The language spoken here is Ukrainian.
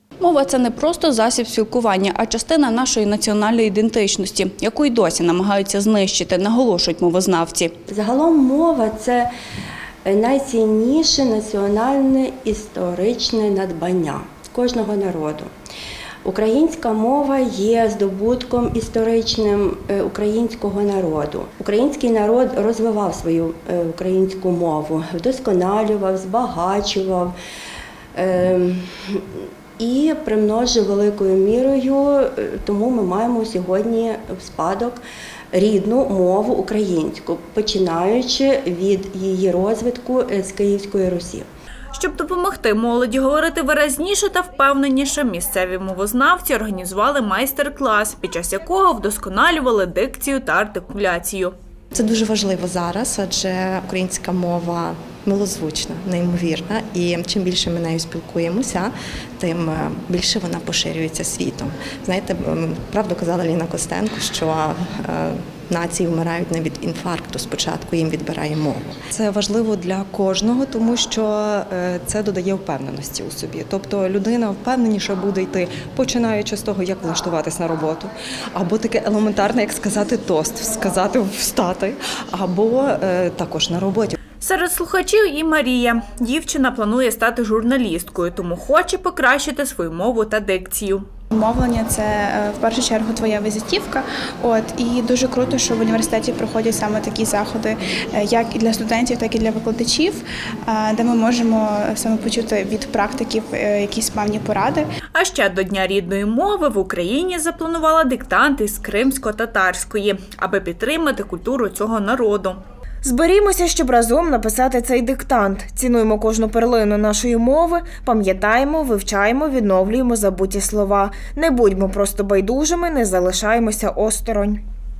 Мова це не просто засіб спілкування, а частина нашої національної ідентичності, яку й досі намагаються знищити, наголошують мовознавці. Загалом мова це найцінніше національне історичне надбання кожного народу. Українська мова є здобутком історичним е, українського народу. Український народ розвивав свою е, українську мову, вдосконалював, збагачував. Ем, і примножив великою мірою, е, тому ми маємо сьогодні в спадок рідну мову українську, починаючи від її розвитку з Київської Русі. Щоб допомогти молоді говорити виразніше та впевненіше, місцеві мовознавці організували майстер-клас, під час якого вдосконалювали дикцію та артикуляцію. Це дуже важливо зараз, адже українська мова милозвучна, неймовірна, і чим більше ми нею спілкуємося, тим е, більше вона поширюється світом. Знаєте, правду казала Ліна Костенко, що е, нації вмирають не від інфаркту. Спочатку їм відбирає мову. Це важливо для кожного, тому що е, це додає впевненості у собі. Тобто людина впевненіше буде йти, починаючи з того, як влаштуватись на роботу, або таке елементарне, як сказати тост, сказати встати, або також на роботі. Серед слухачів і Марія. Дівчина планує стати журналісткою, тому хоче покращити свою мову та дикцію. Мовлення це е, в першу чергу твоя візитівка. От і дуже круто, що в університеті проходять саме такі заходи, е, як і для студентів, так і для викладачів, е, де ми можемо саме почути від практиків якісь певні поради. А ще до Дня рідної мови в Україні запланувала диктант із кримсько-татарської, аби підтримати культуру цього народу. Зберімося, щоб разом написати цей диктант. Цінуємо кожну перлину нашої мови, пам'ятаємо, вивчаємо, відновлюємо забуті слова. Не будьмо просто байдужими, не залишаємося осторонь.